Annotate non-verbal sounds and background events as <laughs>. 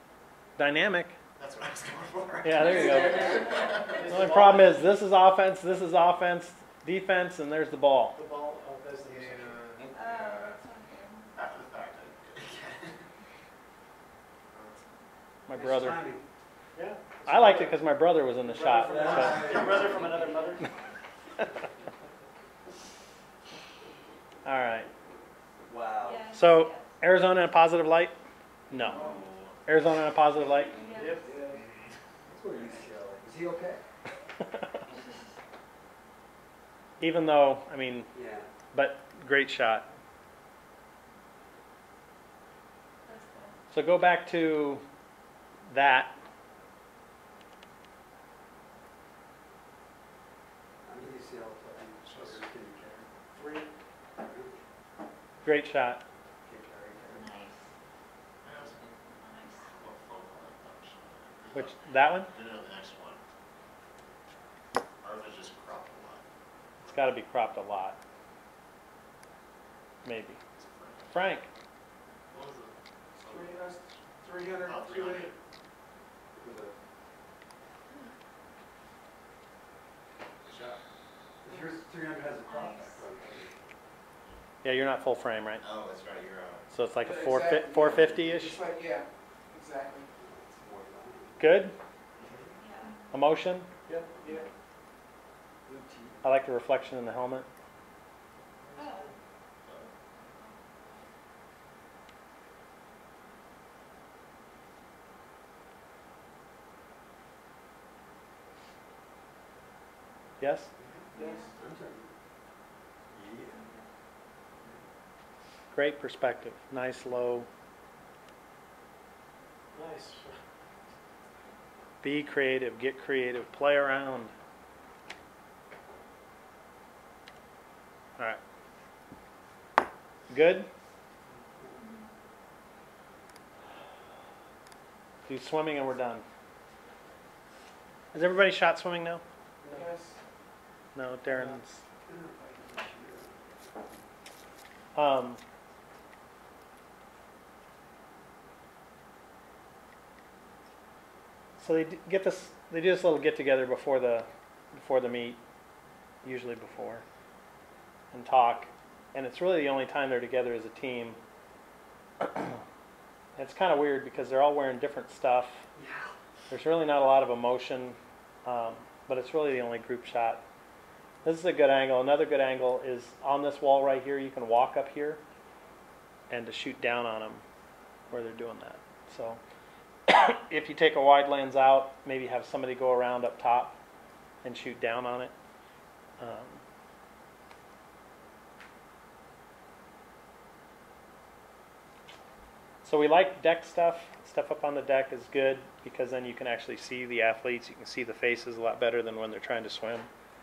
<laughs> Dynamic. That's what I was going for. Yeah, there you go. The only problem is this is offense, this is offense, defense, and there's the ball. The ball, uh, oh, uh, that's the Yeah. Oh, that's not good. After the fact, I. <laughs> My brother. Yeah. I liked it because my brother was in the shot. So- <laughs> your brother from another mother? <laughs> All right. Wow. Yeah, So. Arizona in a positive light? No. Oh. Arizona in a positive light? Yeah. Yep. That's UCLA. Is he okay? <laughs> Even though, I mean, Yeah. but great shot. That's good. So go back to that. I'm a UCLA player. So can you? Three. Great shot. Can carry, carry. Nice, I was nice. well, focal on that shot. Which that one? No, no, the next one. Ours is just cropped a lot. It's got to be cropped a lot. Maybe. It's a. Frank. What was it? Three, that's three hundred, Oh, two 300. eighty. Good shot. Yours, three hundred has a crop back front. Yeah, you're not full frame, right? Oh, that's right, you're, uh, So it's like a Yeah, four exactly, four fifty ish. It's like, yeah, exactly. It's more than Good. Yeah. Emotion. Yep. Yeah. blue. I like the reflection in the helmet. Oh, Yes. Yes. I'm sorry. Great perspective. Nice low. Nice. Be creative. Get creative. Play around. All right. Good. Do swimming and we're done. Has everybody shot swimming now? Yes. No, Darren's. I don't know if I can shoot it. Um, so they d- get this. They do this little get together before the before the meet, usually before, and talk. And it's really the only time they're together as a team. it's kind of weird because they're all wearing different stuff. Yeah. There's really not a lot of emotion, um, but it's really the only group shot. This is a good angle. Another good angle is on this wall right here. You can walk up here and to shoot down on them where they're doing that. So <coughs> if you take a wide lens out, maybe have somebody go around up top and shoot down on it. Um, So we like deck stuff. Stuff up on the deck is good because then you can actually see the athletes. You can see the faces a lot better than when they're trying to swim.